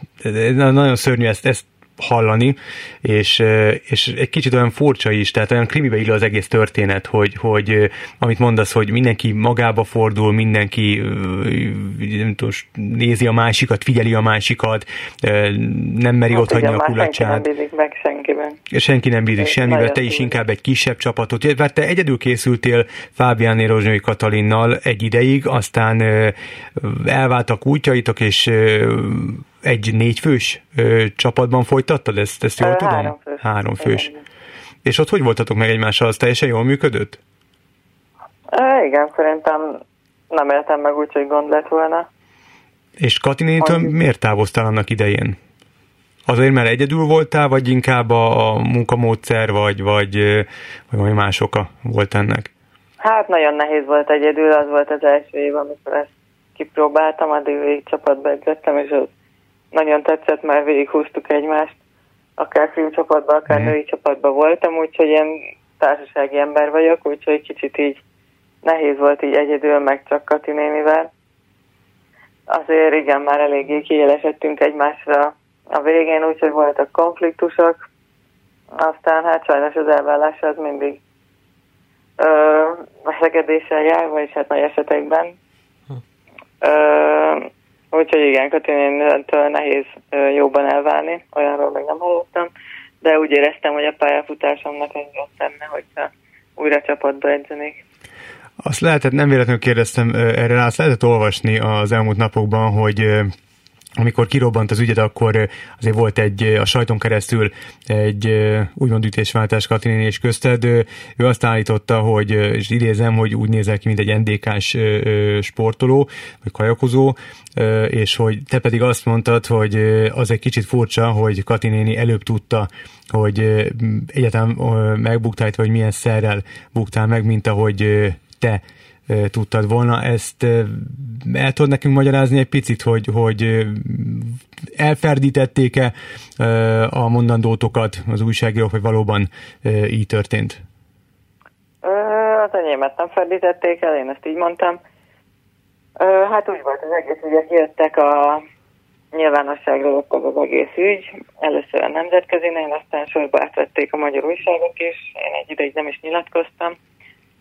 nagyon szörnyű ezt, ezt hallani, és, és egy kicsit olyan furcsa is, tehát olyan krimibe illő az egész történet, hogy, hogy amit mondasz, hogy mindenki magába fordul, mindenki nem tudom, nézi a másikat, figyeli a másikat, nem meri hát ott hagyni a kulacsát. Senki nem bízik meg senkiben. Senki nem bízik semmiben, te is inkább egy kisebb csapatot, mert te egyedül készültél Fábián Rozsnyói Katalinnal egy ideig, aztán elváltak útjaitok, és egy négyfős ö, csapatban folytattad ezt, ezt jól tudom? Három fős. Három fős. Igen. És ott hogy voltatok meg egymással? Az teljesen jól működött? É, igen, szerintem nem éltem meg úgy, hogy gond lett volna. És Katinétől miért távoztál annak idején? Azért, mert egyedül voltál, vagy inkább a, a munkamódszer, vagy, vagy, vagy vagy más oka volt ennek? Hát nagyon nehéz volt egyedül, az volt az első év, amikor ezt kipróbáltam, addig végig csapatba edzettem, és az nagyon tetszett, mert végighúztuk egymást, akár filmcsapatban, akár mm. női csapatban voltam, úgyhogy én társasági ember vagyok, úgyhogy kicsit így nehéz volt így egyedül, meg csak Kati nénivel. Azért igen, már eléggé kiélesedtünk egymásra a végén, úgyhogy voltak konfliktusok, aztán hát sajnos az elvállás az mindig ö, veszekedéssel jár, vagyis hát nagy esetekben. Hm. Ö, Úgyhogy igen, Katinéntől nehéz jobban elválni, olyanról még nem hallottam, de úgy éreztem, hogy a pályafutásomnak jobb lenne, hogyha újra csapatba edzenék. Azt lehetett, nem véletlenül kérdeztem erre rá, azt lehetett olvasni az elmúlt napokban, hogy amikor kirobbant az ügyet, akkor azért volt egy, a sajton keresztül egy úgymond ütésváltás Katinéni és közted. Ő azt állította, hogy, és idézem, hogy úgy nézel ki, mint egy NDK-s sportoló, vagy kajakozó, és hogy te pedig azt mondtad, hogy az egy kicsit furcsa, hogy Katinéni előbb tudta, hogy egyetem megbuktál, vagy milyen szerrel buktál meg, mint ahogy te tudtad volna. Ezt el tudod nekünk magyarázni egy picit, hogy, hogy elferdítették-e a mondandótokat az újságírók, vagy valóban így történt? Az enyémet nem ferdítették el, én ezt így mondtam. Hát úgy volt az egész, hogy jöttek a nyilvánosságra lett az egész ügy. Először a nemzetközi, aztán sorba átvették a magyar újságok is. Én egy ideig nem is nyilatkoztam